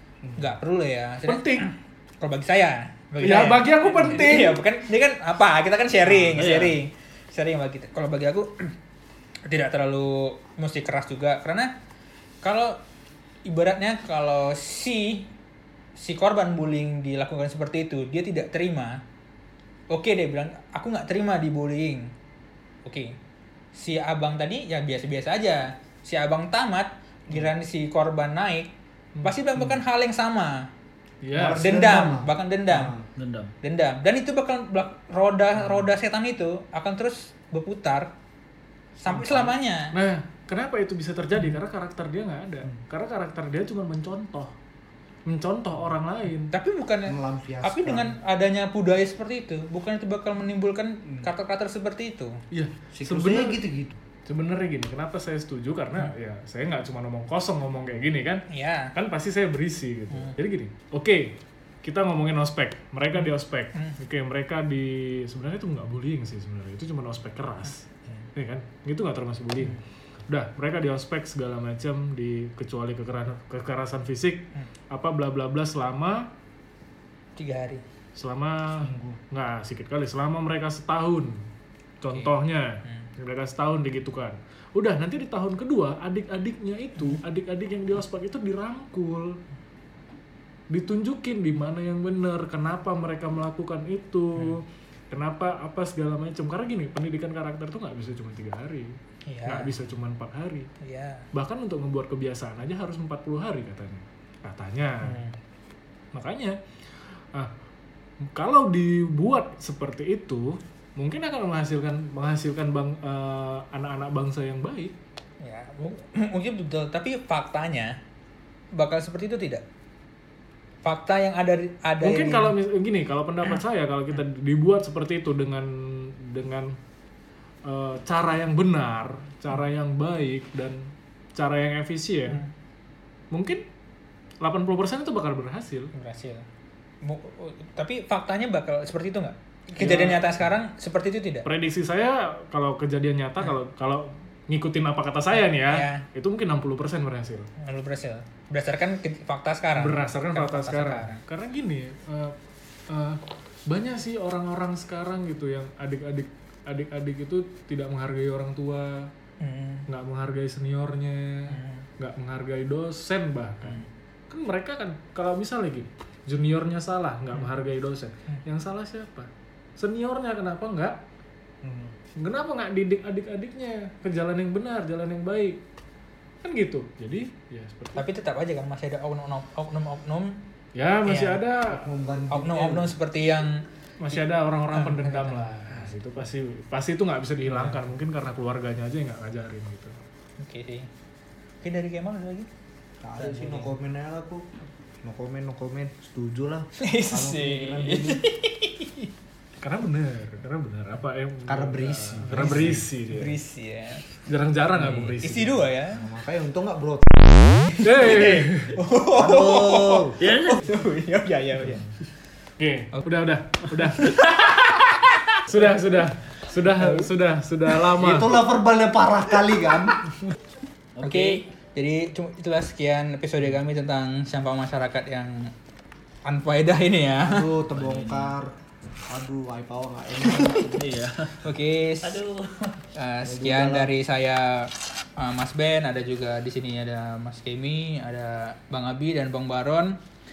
Hmm. nggak perlu lah ya. Seharusnya- Penting. Kalau bagi saya. Ya, bagi aku penting. Oh, Iya, bukan ini kan apa? Kita kan sharing, Iya. sharing. Sharing bagi kita. Kalau bagi aku tidak terlalu mesti keras juga karena kalau ibaratnya kalau si si korban bullying dilakukan seperti itu, dia tidak terima. Oke dia bilang, aku nggak terima dibullying. Oke. Si abang tadi ya biasa-biasa aja. Si abang tamat, giliran si korban naik, pasti Hmm. bilang bahkan hal yang sama. Ya, Balas dendam, dendam. bahkan dendam Hmm. Dendam. dendam dan itu bakal belak- roda roda setan itu akan terus berputar sampai selamanya Nah, kenapa itu bisa terjadi? Karena karakter dia nggak ada. Karena karakter dia cuma mencontoh, mencontoh orang lain. tapi bukan Melampiaskan. tapi dengan adanya budaya seperti itu bukan itu bakal menimbulkan Hmm. karakter-karakter seperti itu Iya, Sebenarnya sebenarnya gitu-gitu. sebenarnya gini. Kenapa saya setuju? Karena ya saya nggak cuma ngomong kosong ngomong kayak gini kan. ya Kan pasti saya berisi gitu. Jadi gini, oke. kita ngomongin ospek, mereka di ospek, oke mereka di sebenarnya itu nggak bullying sih sebenarnya, itu cuma ospek keras, Iya kan, itu nggak termasuk bullying. udah mereka di ospek segala macam di kecuali kekerasan, kekerasan fisik apa bla bla bla selama tiga hari selama nggak sedikit kali selama mereka setahun contohnya mereka setahun digitukan udah nanti di tahun kedua adik-adiknya itu adik-adik yang di ospek itu dirangkul ditunjukin di mana yang benar kenapa mereka melakukan itu kenapa apa segala macam karena gini pendidikan karakter tuh nggak bisa cuma tiga hari nggak iya bisa cuma empat hari iya bahkan untuk membuat kebiasaan aja harus 40 hari katanya katanya Hmm. Makanya, ah, kalau dibuat seperti itu, mungkin akan menghasilkan menghasilkan bang eh, anak-anak bangsa yang baik. ya mu- mungkin betul tapi faktanya bakal seperti itu tidak fakta yang ada ada mungkin ini- kalau mis- gini, kalau pendapat saya, kalau kita dibuat seperti itu dengan dengan eh, cara yang benar, cara yang baik dan cara yang efisien, mungkin 80% itu bakal berhasil. berhasil Mu- tapi faktanya bakal seperti itu nggak Iya. kejadian nyata sekarang seperti itu tidak prediksi saya kalau kejadian nyata kalau kalau ngikutin apa kata saya nih ya, Ya. itu mungkin 60% berhasil lalu berhasil berdasarkan ke- fakta sekarang berdasarkan fakta sekarang. Karena gini, eh, eh, banyak sih orang-orang sekarang gitu yang adik-adik adik-adik itu tidak menghargai orang tua, Hmm. nggak menghargai seniornya, nggak menghargai dosen bahkan. Kan mereka kan kalau misal lagi juniornya salah, nggak menghargai dosen. Yang salah siapa? Seniornya kenapa nggak? Hmm. Kenapa nggak didik adik-adiknya ke jalan yang benar, jalan yang baik? Kan gitu. Jadi ya seperti tapi tetap aja kan masih ada oknum oknum oknum ya masih ada oknum oknum seperti yang masih ada orang-orang pendendam lah. Nah, Itu pasti pasti itu nggak bisa dihilangkan. Mungkin karena keluarganya aja yang nggak ngajarin gitu. oke sih oke dari Kemal ada lagi Nggak ada sih no comment aja lah aku no comment no comment setuju lah sih Karena bener, karena bener apa yang Karena berisi. Karena berisi dia. berisi ya Jarang-jarang aku berisi. isi dua ya nah, makanya untung nggak bro Hey. Aduh. ya ya ya ya Oke, udah udah udah. sudah sudah sudah sudah sudah lama. itulah verbalnya parah kali kan Oke, jadi cum- itulah sekian episode kami tentang sampah masyarakat yang unfaedah ini ya. aduh terbongkar aduh wipeout nggak enak Iya. Oke, s- Aduh. eh, sekian dari saya eh, Mas Ben, ada juga di sini ada Mas Kemi, ada Bang Abi dan Bang Baron.